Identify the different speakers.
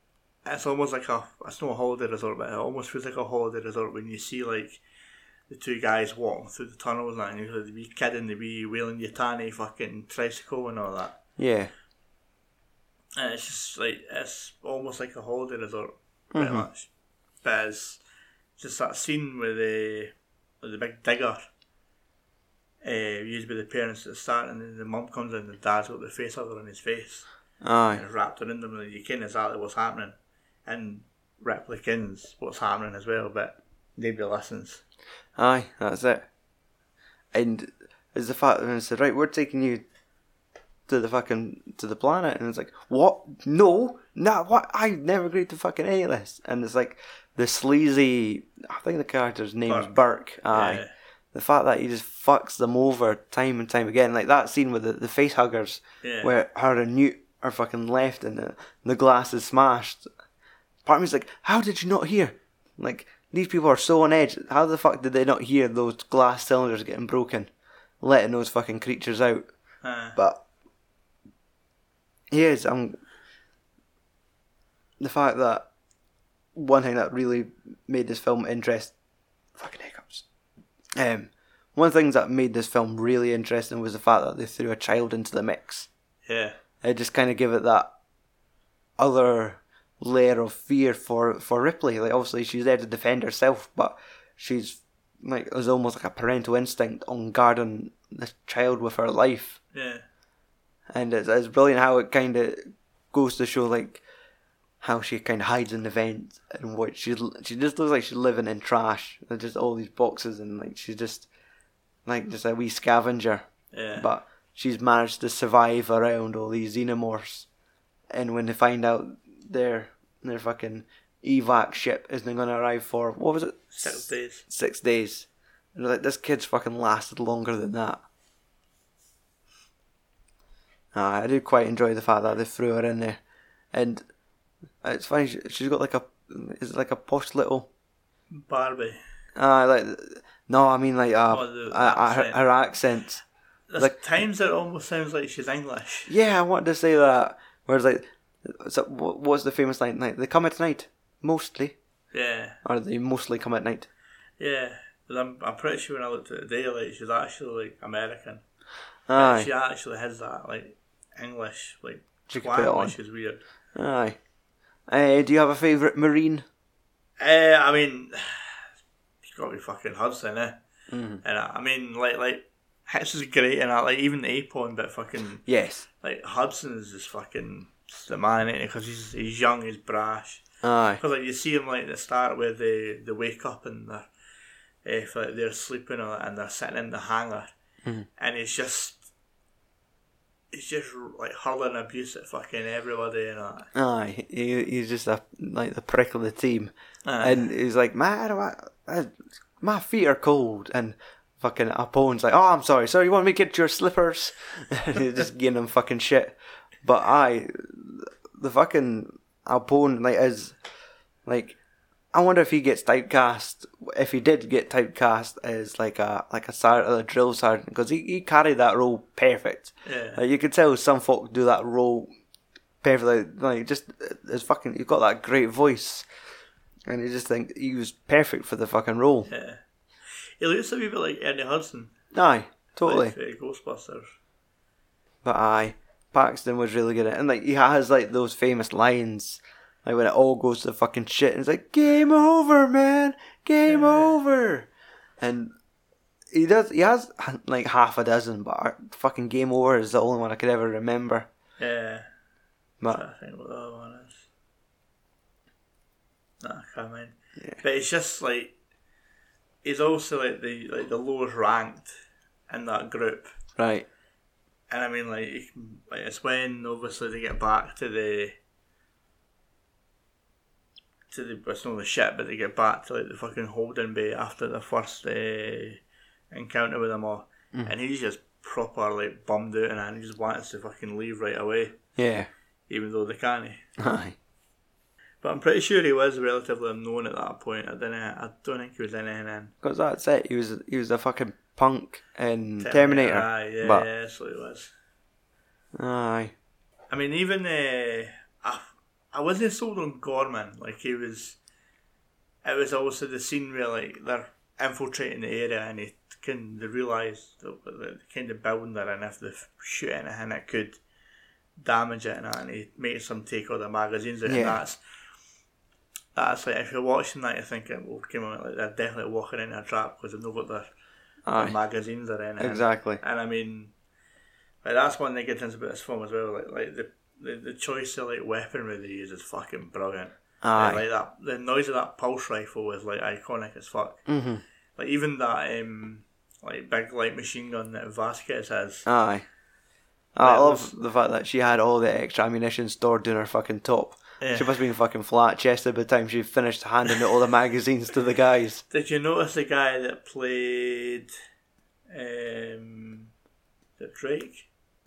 Speaker 1: it's almost like a it's not a holiday resort, but it almost feels like a holiday resort when you see like. The two guys walking through the tunnels and you know, the wee kid and the wee wheeling Yatani fucking tricycle and all that.
Speaker 2: Yeah.
Speaker 1: And it's just like it's almost like a holiday resort, pretty
Speaker 2: Mm-hmm.
Speaker 1: much. But it's just that scene with the with the big digger. Uh, used by the parents at the start, and then the mum comes in, and the dad's got the face of her on his face,
Speaker 2: Aye.
Speaker 1: and it's wrapped around them, and you can exactly what's happening, and replicants what's happening as well, but nobody listens.
Speaker 2: Aye, that's it. And it's the fact that when I said, right, we're taking you to the fucking to the planet, and it's like, what? No, nah, what? I never agreed to fucking any of this. And it's like the sleazy. I think the character's name is
Speaker 1: Burke.
Speaker 2: Burke. Aye.
Speaker 1: Yeah.
Speaker 2: The fact that he just fucks them over time and time again, like that scene with the, the face huggers,
Speaker 1: Yeah.
Speaker 2: where her and Newt are fucking left, and the, the glass is smashed. Part of me's like, how did you not hear? Like, these people are so on edge. How the fuck did they not hear those glass cylinders getting broken, letting those fucking creatures out?
Speaker 1: Uh,
Speaker 2: But yes, I'm the fact that one thing that really made this film interest fucking hiccups. Um, one of the things that made this film really interesting was the fact that they threw a child into the mix.
Speaker 1: yeah.
Speaker 2: It just kind of gave it that other layer of fear for for Ripley. Like obviously she's there to defend herself, but she's like it was almost like a parental instinct on guarding this child with her life
Speaker 1: Yeah.
Speaker 2: and it's, it's brilliant how it kind of goes to show like how she kind of hides in the vent and what she she just looks like she's living in trash. There's just all these boxes and like she's just like just a wee scavenger,
Speaker 1: Yeah.
Speaker 2: but she's managed to survive around all these xenomorphs. And when they find out their their fucking evac ship isn't going to arrive for what was it
Speaker 1: Six days.
Speaker 2: six days, and they're like this kid's fucking lasted longer than that. Ah, I did quite enjoy the fact that they threw her in there, and it's funny. she- She's got like a is it like a posh little
Speaker 1: Barbie.
Speaker 2: ah like no I mean like uh,
Speaker 1: Oh, the
Speaker 2: uh, uh, her,
Speaker 1: accent.
Speaker 2: her accent.
Speaker 1: There's
Speaker 2: Like-
Speaker 1: times it almost sounds like she's English.
Speaker 2: Yeah, I wanted to say that. Whereas like, so what what's the famous line? Like they come at night mostly,
Speaker 1: Yeah.
Speaker 2: or they mostly come at night.
Speaker 1: Yeah, but I'm, I'm pretty sure when I looked at the day, like she's actually like American.
Speaker 2: Aye,
Speaker 1: She actually has that like English like
Speaker 2: She could
Speaker 1: twang,
Speaker 2: put it on.
Speaker 1: which is weird.
Speaker 2: aye. Uh, do you have a favourite marine?
Speaker 1: Uh, I mean, it's got to be fucking Hudson, eh?
Speaker 2: Mm-hmm.
Speaker 1: And I, I mean, like like Hicks is great, and I like even the Apon, but fucking
Speaker 2: Yes.
Speaker 1: like Hudson is just fucking just the man, ain't Because he's he's young, he's brash.
Speaker 2: Aye.
Speaker 1: Because like you see him like at the start where they, they wake up and they're if like, they're sleeping or, and they're sitting in the hangar,
Speaker 2: Mm-hmm.
Speaker 1: and it's just it's just like hurling abuse at fucking everybody and all that.
Speaker 2: Aye, he, he's just a, like the prick of the team,
Speaker 1: Aye.
Speaker 2: and he's like, "Man, I, don't- I- my feet are cold," and fucking Appone's like, "Oh, I'm sorry, sir. You want me to get your slippers?" and he's just giving him fucking shit. But I, the fucking Apone like is like, I wonder if he gets typecast. If he did get typecast as like a like a sergeant, a drill sergeant, because he, he carried that role perfect.
Speaker 1: Yeah.
Speaker 2: Like, you could tell some folk do that role perfectly. Like just it's fucking you've got that great voice, and you just think he was perfect for the fucking role.
Speaker 1: Yeah. He looks a wee bit like Ernie Hudson,
Speaker 2: Aye, totally.
Speaker 1: like uh, Ghostbusters.
Speaker 2: But aye, Paxton was really good at, and like he has like those famous lines, like when it all goes to fucking shit, and it's like game over, man, game over, and he does he has like half a dozen, but fucking game over is the only one I could ever remember.
Speaker 1: Yeah.
Speaker 2: But
Speaker 1: I think what the other one is. Nah, I can't mind.
Speaker 2: Yeah.
Speaker 1: But it's just like he's also like the like the lowest ranked in that group.
Speaker 2: Right.
Speaker 1: And I mean, like, you can, like it's when obviously they get back to the to the it's not the ship, but they get back to like the fucking holding bay after the first uh, encounter with them all,
Speaker 2: Mm.
Speaker 1: and he's just proper like bummed out, and he just wants to fucking leave right away,
Speaker 2: Yeah.
Speaker 1: even though they can't.
Speaker 2: Aye.
Speaker 1: But I'm pretty sure he was relatively unknown at that point. I don't I don't think he was in NN.
Speaker 2: Because that's it. He was he was a fucking punk in Terminator.
Speaker 1: Aye, yeah,
Speaker 2: But-
Speaker 1: yeah, that's what he was.
Speaker 2: Aye.
Speaker 1: I mean, even uh, I, I wasn't sold on Gorman. Like he was, it was also the scene where like they're infiltrating the area and they can they realise the, the kind of building they're in. If they shoot anything, it could damage it, and, that, and he makes them take all the magazines out.
Speaker 2: Yeah.
Speaker 1: And that's that's like if you're watching that, you're thinking, well, come on, like they're definitely walking into a trap because they know what their, their
Speaker 2: Aye.
Speaker 1: magazines are in. and-
Speaker 2: Exactly.
Speaker 1: and I mean, like that's one thing good things about this film as well. Like like the the, the choice of like weaponry they use is fucking brilliant. Like,
Speaker 2: Aye.
Speaker 1: like that the noise of that pulse rifle is like iconic as fuck.
Speaker 2: Mm-hmm.
Speaker 1: Like even that um like big light machine gun that Vasquez has.
Speaker 2: Aye. I
Speaker 1: Right,
Speaker 2: love the fact that she had all the extra ammunition stored in her fucking top.
Speaker 1: Yeah.
Speaker 2: She must have been fucking flat chested by the time she finished handing out all the magazines to the guys.
Speaker 1: Did you notice the guy that played um the Drake?